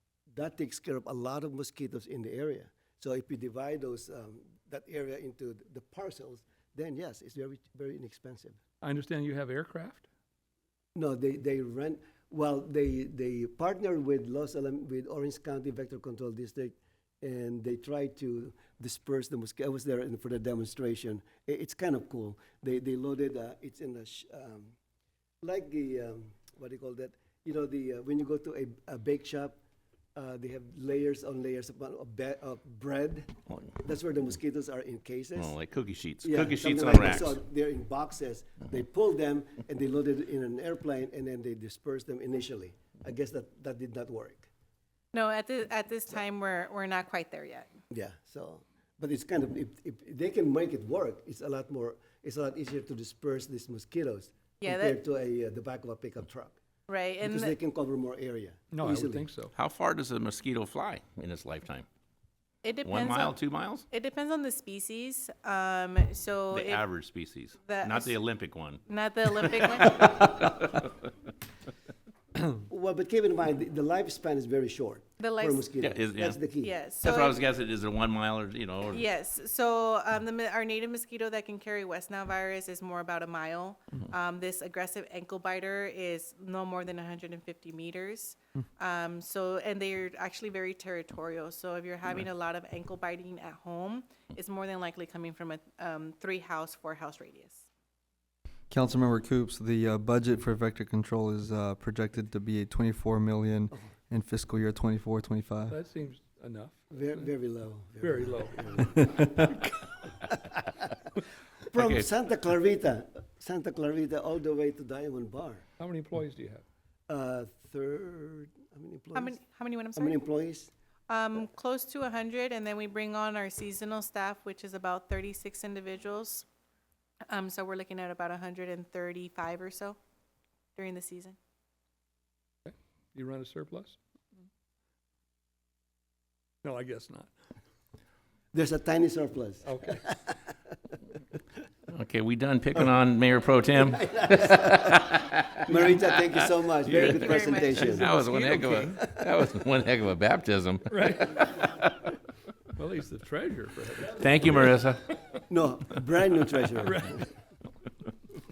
that takes care of a lot of mosquitoes in the area. So if you divide those, um, that area into the parcels, then yes, it's very, very inexpensive. I understand you have aircraft? No, they, they rent, well, they, they partner with Los Alamos, with Orange County Vector Control District, and they try to disperse the mosquito. I was there in- for the demonstration. I- it's kind of cool. They, they loaded, uh, it's in a, sh- um, like the, um, what do you call that? You know, the, uh, when you go to a, a bake shop, uh, they have layers on layers of, of, be- of bread. That's where the mosquitoes are in cases. Oh, like cookie sheets. Yeah, cookie sheets something on like that. racks. So they're in boxes. They pull them and they load it in an airplane and then they disperse them initially. I guess that, that did not work. No, at this, at this time, we're, we're not quite there yet. Yeah, so, but it's kind of, if, if they can make it work, it's a lot more, it's a lot easier to disperse these mosquitoes Yeah, compared that- to a, uh, the back of a pickup truck. Right, and Because they the- can cover more area No, I easily. would think so. How far does a mosquito fly in its lifetime? it depends. One mile, on- two miles? It depends on the species, um, so. The if- average species, the- not the Olympic one. Not the Olympic one? Well, but keep in mind, the- the lifespan is very short The for a life- mosquito. Yeah, is- yeah. That's the key. Yes. That's so what I if- was guessing. Is it one mile or, you know? or- Yes, so um, the, mi- our native mosquito that can carry West Nile virus is more about a mile. Mm-hmm. Um, this aggressive ankle biter is no more than 150 meters. Hmm. Um, so, and they're actually very territorial. So, if you're having a lot of ankle biting at home, it's more than likely coming from a um, three house, four house radius. Councilmember Coops, the uh, budget for vector control is uh, projected to be 24 million in fiscal year 24, 25. That seems enough, Very, very low. very low. From Okay. Santa Clarita, Santa Clarita, all the way to Diamond Bar. How many employees do you have? Uh, third, how many employees? How many, how many, what, I'm How many sorry? employees? Um, close to 100, and then we bring on our seasonal staff, which is about 36 individuals. Um, so we're looking at about 135 or so during the season. You run a surplus? No, I guess not. There's a tiny surplus. Oh, Okay. Okay, we done Oh. picking on Mayor Pro Tem? Marita, thank you so much. Very good Thank you very much. presentation. That was one Mosquito heck of a, that was one heck of a baptism. Right. Well, he's the treasurer for heaven's Thank you, Marissa. No, brand new treasurer.